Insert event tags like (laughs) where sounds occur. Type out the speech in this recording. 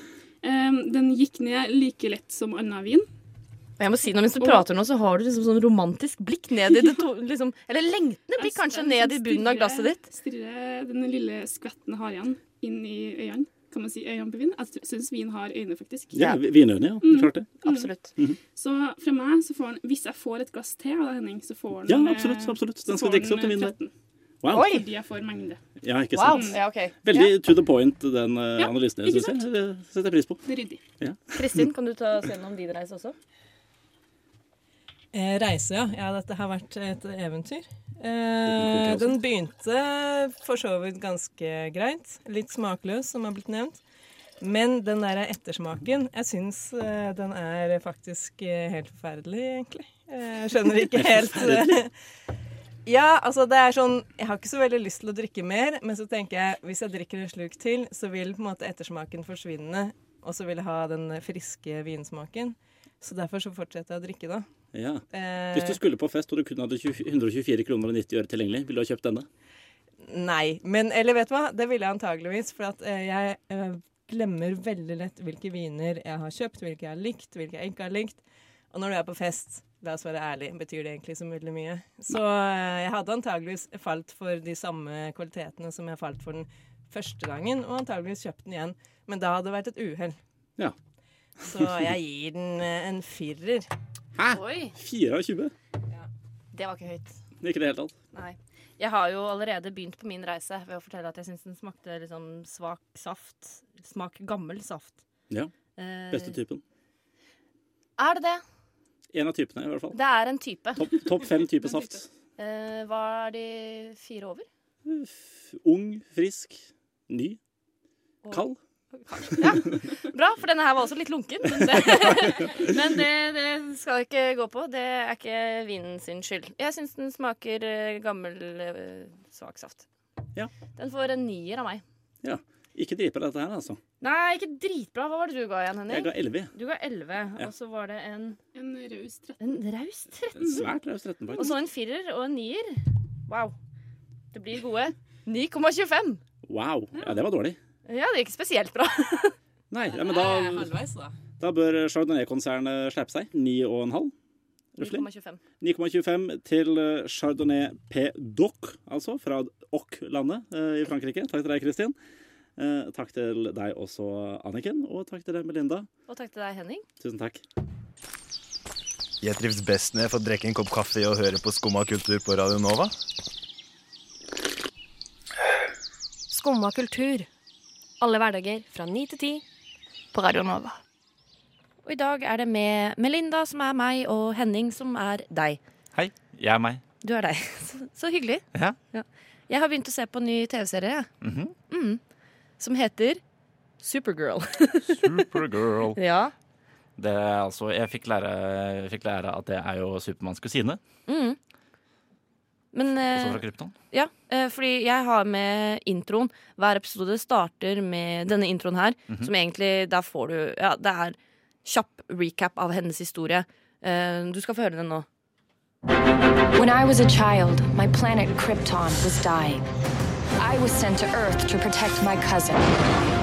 Em, den gikk ned like lett som annen vin. Og jeg må si noe, Mens du Og- prater nå, så har du liksom sånn romantisk blikk ned (laughs) i det to, liksom, Eller lengtende blikk, kanskje, ned i bunnen av glasset ditt. Stirre den lille skvetten jeg har igjen, inn i øynene. Kan man si øynene på vin? Jeg syns vin har øyne, faktisk. Ja, vi- Vinøyne, ja. Det er klart det. Absolutt. Mhm. Så fra meg, så får han, hvis jeg får et glass te av deg, Henning, så får han Ja, eh, absolutt, absolutt. Den så skal får drikkes opp han, til vin, eh, da. 13. Wow. Oi! Fordi jeg får mengde. Ja, ikke Wow. sant. Ja, ok. Veldig to the point, den eh, Ja, analysen ikke din, syns jeg. sant? Det setter jeg pris på. Det er ryddig. Ja. Kristin, kan du ta oss gjennom din reise også? Eh, reise, ja. ja. Dette har vært et eventyr. Liten Eh, konkurranse. den begynte for så vidt ganske greit. Litt smakløs, som har blitt nevnt. Men den der ettersmaken Jeg syns eh, den er faktisk eh, helt forferdelig, egentlig. Eh, Jeg skjønner ikke Helt helt eh, (laughs) Ja, altså det er sånn Jeg har ikke så veldig lyst til å drikke mer, men så tenker jeg hvis jeg drikker en slurk til, så vil på en måte ettersmaken forsvinne, og så vil jeg ha den friske vinsmaken. Så derfor så fortsetter jeg å drikke, da. Ja. Eh, Hvis du skulle på fest og du kun hadde 20 124 kroner og 90 øre tilgjengelig, ville du ha kjøpt denne? Nei. Men eller vet du hva, det ville jeg antageligvis, for at eh, jeg eh, glemmer veldig lett hvilke viner jeg har kjøpt, hvilke jeg har likt, hvilke jeg ikke har likt. Og når du er på fest, la oss være ærlig, betyr det egentlig så mulig mye. Så eh, jeg hadde antageligvis falt for de samme kvalitetene som jeg falt for den første gangen, og antageligvis kjøpt den igjen. Men da hadde det vært et uhell. Ja. Så jeg gir den eh, en firer. Hæ? Oi. 4 av 20? Det var ikke høyt. Ikke i det hele tatt. Nei. Jeg har jo allerede begynt på min reise ved å fortelle at jeg syns den smakte liksom svak saft. Smak gammel saft. Ja. Eh, Beste typen. Er det det? En av typene, i hvert fall. Det er en type. Topp topp (laughs) fem typer saft. Eh, hva er de fire over? Ung, frisk, ny, Og- kald. Ja, bra, for denne her var også litt lunken. Men (laughs) det, men det, det skal jeg ikke gå på. Det er ikke vinen sin skyld. Jeg syns den smaker eh, gammel eh, svak saft. Ja. Den får en nier av meg. Ja. Ikke dripe dette her, altså. Nei, ikke dritbra. Hva var det du ga igjen, Henning? Jeg ga 11. Du ga 11, Ja. og så var det en En raus 13. En raus 13. Svært raus 13 Mhm. Og så poeng. en firer og en nier. Wow. Det blir gode 9,25. Wow. Ja, det var dårlig. Ja, det gikk spesielt bra. Nei, ja, men da, Halvveis, da. da bør Chardonnay-konsernet slippe seg. 9,5. Røftlig. 9,25. 9,25 til eh, Chardonnay P-Doc, altså, fra Oc-landet eh, i Frankrike. Takk til deg, Kristin. Eh, Takk til deg også, Anniken. Og takk til deg, Melinda. Og takk til deg, Henning. Tusen takk. Jeg trives best når jeg får drikke en kopp kaffe og høre på Skumma kultur på Radio Nova. Skumma kultur. Alle hverdager fra ni til ti på Radio Nova. Og i dag er det med Melinda, som er meg, og Henning, som er deg. Hei, jeg er meg. Du er deg. Så, så hyggelig. Ja. Ja. Jeg har begynt å se på en ny TV-serie jeg. Mhm. mm, som heter Supergirl. Supergirl. (laughs) ja. Det er altså, jeg fikk lære, jeg fikk lære at det er jo Supermanns kusine. Mm. Men eh, Også fra Krypton. Ja, eh, fordi jeg har med introen. Hver episode starter med denne introen her. Mhm. Som egentlig, der får du Ja, det er kjapp recap av hennes historie. Eh, du skal få høre den nå. When I was a child, my planet Krypton was dying. I was sent to Earth to protect my cousin.